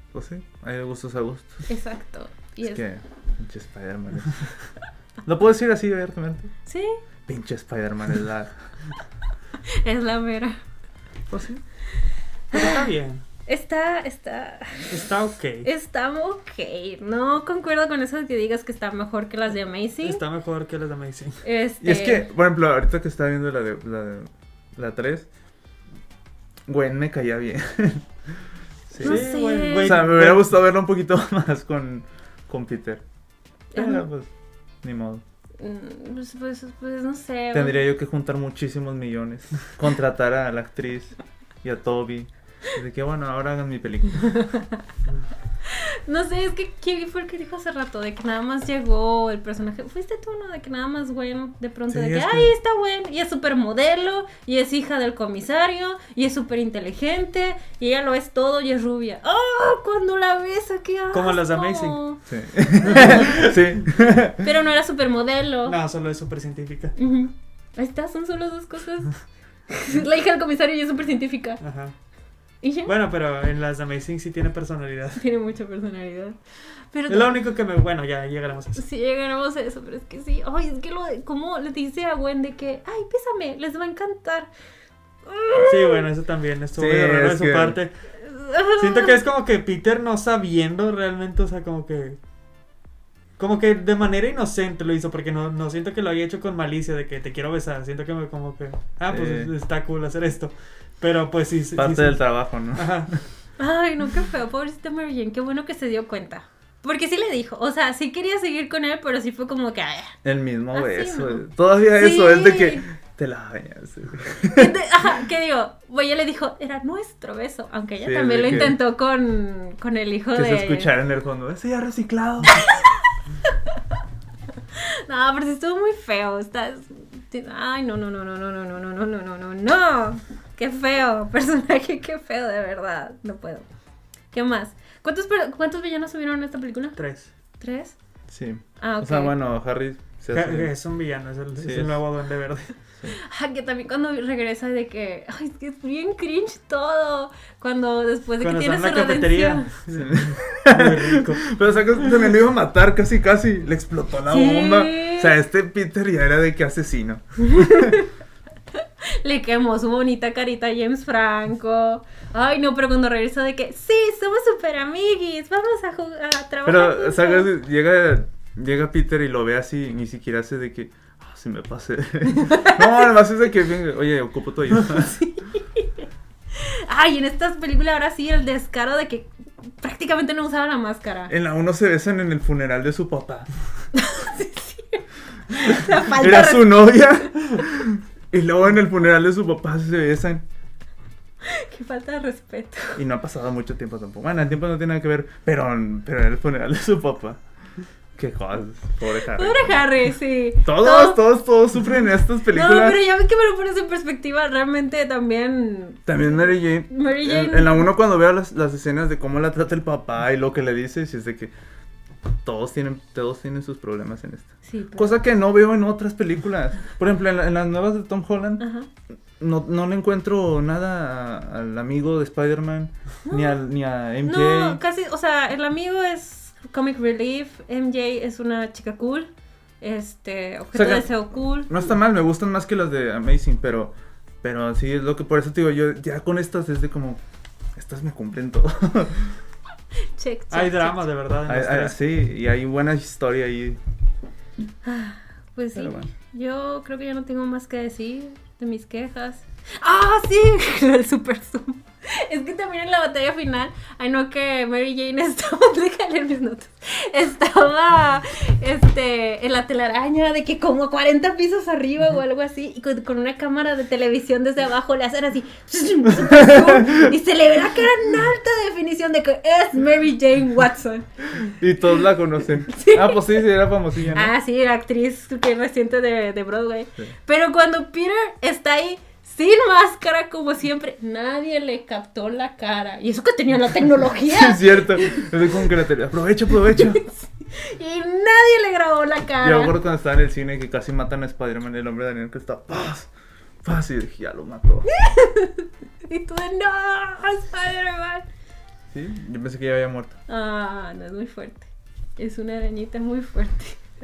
Pues sí, hay de gustos a gustos. Exacto. Y es es- que, pinche Spider-Man. es- Lo puedo decir así abiertamente. Sí, Pinche Spider-Man es la. es la mera. Pues sí. Pero está bien, Está, está, está ok. está ok. No concuerdo con eso de que digas que está mejor que las de Amazing. Está mejor que las de Amazing. Este, Y es que, por ejemplo, ahorita que estaba viendo la de la, de, la 3, Gwen me caía bien. sí. No sé. güey, O güey, sea, me hubiera güey. gustado verlo un poquito más con, con Peter. Pero Ajá. pues, ni modo. mm, Pues, pues, pues, no sé. Tendría yo que juntar muchísimos millones, contratar a la actriz y a Toby. Así que bueno, ahora hagan mi película. No sé, es que Kiwi fue el que dijo hace rato de que nada más llegó el personaje. Fuiste tú, ¿no? De que nada más Gwen, de pronto, Sí, de que, es que- ay, está Gwen, y es supermodelo, y es hija del comisario, y es súper inteligente, y ella lo es todo, y es rubia. ¡Oh! Cuando la besa, qué asco. Como las de Amazing. Sí. sí. Pero no era supermodelo. No, solo es súper científica. Ujú. Ahí está, son solo dos cosas. la hija del comisario y es súper científica. Ajá. Y ya, Bueno, pero en las de Amazing sí tiene personalidad. tiene mucha personalidad. Pero Es lo único que me. Bueno, ya llegaremos a eso. Si llegáramos a eso, pero es que sí. Ay, es que lo de, ¿cómo le dice a Gwen de que, ay, pésame, les va a encantar? Sí, bueno, eso también estuvo Sí, medio raro de es su que- parte. Siento que es como que Peter no sabiendo realmente, o sea, como que. Como que de manera inocente lo hizo, porque no, no siento que lo haya hecho con malicia de que te quiero besar. Siento que me como que. Ah, pues Sí. está cool hacer esto. Pero pues sí. sí, Parte sí, Ah. del sí. trabajo, ¿no? Ajá. Ay, no, qué feo, pobrecita Mary Jane, qué bueno que se dio cuenta. Porque sí le dijo, o sea, sí quería seguir con él, pero sí fue como que, ay, El mismo Así, beso. Ah, ¿no? Todavía Sí. eso es de que te la bañas. Ajá, ¿qué digo? Pues ella le dijo, era nuestro beso, aunque ella Sí, también de lo que- intentó con, con el hijo Que de... se escuchara en el fondo. Eso ya reciclado. No, pero sí estuvo muy feo. Está... Ay, no, no, no, no, no, no, no, no, no, no, no, no, no. Qué feo, personaje, qué feo, de verdad. No puedo. ¿Qué más? ¿Cuántos, per- ¿cuántos villanos subieron en esta película? Tres. ¿Tres? Sí. Ah, ok. O sea, bueno, Harry se Ja- hace. Es un villano, es el, Sí, es el es- nuevo duende verde. Ah, que también cuando regresa de que, ay, es que es bien cringe todo. Cuando después de Cuando que está tiene en su la redención. cafetería. Sí. Muy rico. Pero sacas se me lo iba a matar casi, casi. Le explotó la Sí. bomba. O sea, este Peter ya era de que asesino. Le quemó su bonita carita a James Franco. Ay, no, pero cuando regresó de que, sí, somos super amiguis, vamos a jugar, a trabajar. Pero, juntos". sacas, llega, llega Peter y lo ve así. Ni siquiera hace de que. "Ah, se me pase. no, además es de que. "Venga, Oye, ocupo tu ayuda. Ay, en estas películas ahora sí el descaro de que prácticamente no usaba la máscara. En la 1 se besan en el funeral de su papá. La falta Era de- su novia. Y luego en el funeral de su papá se besan. Qué falta de respeto. Y no ha pasado mucho tiempo tampoco. Bueno, el tiempo no tiene nada que ver, pero, pero en el funeral de su papá. Qué cosas. Pobre Harry. Pobre Harry, sí. Todos, No, todos, todos sufren en estas películas. No, pero ya ven que me lo pones en perspectiva, realmente también... También Mary Jane. Mary en- En, Jane. la 1 cuando veo las, las escenas de cómo la trata el papá y lo que le dice, sí es de que todos tienen, todos tienen sus problemas en esta. Sí, pues, pero- Cosa que no veo en otras películas. Por ejemplo, en, la- en las nuevas de Tom Holland, Ajá. no, no le encuentro nada a- al amigo de Spider-Man, ni, al, ni a MJ. No, casi, o sea, el amigo es Comic Relief, MJ es una chica cool, este, objeto O sea, que- de deseo cool. No está mal, me gustan más que las de Amazing, pero pero sí es lo que por eso te digo, yo ya con estas es de como estas me cumplen todo. Ah, Check, check, Hay check. drama, de verdad. En Ay, los ay, tres. sí, y hay buena historia ahí. Pues sí, Pero bueno. yo creo que ya no tengo más que decir de mis quejas. ¡Ah, sí! El super zoom. Es que también en la batalla final, ay no que Mary Jane estaba, déjale mis notas, estaba este, en la telaraña de que como a 40 pisos arriba o algo así, y con, con una cámara de televisión desde abajo le hacen así, super zoom, y se le ve la cara en alta definición de que es Mary Jane Watson. Y todos la conocen. Ah, pues sí, sí, era famosilla, ¿no? Ah, sí, la actriz que reciente de, de Broadway. Sí. Pero cuando Peter está ahí sin máscara, como siempre, nadie le captó la cara. Y eso que tenía la Sí, es tecnología. cierto. Es como que la tele, aprovecho, aprovecho. y nadie le grabó la cara. Yo me acuerdo cuando estaba en el cine que casi matan a Spider-Man, el hombre de Daniel que está paz. Paz y dije, ya lo mató. Y tú de no, Spider-Man. Sí, yo pensé que ya había muerto. Ah, no es muy fuerte. Es una arañita muy fuerte.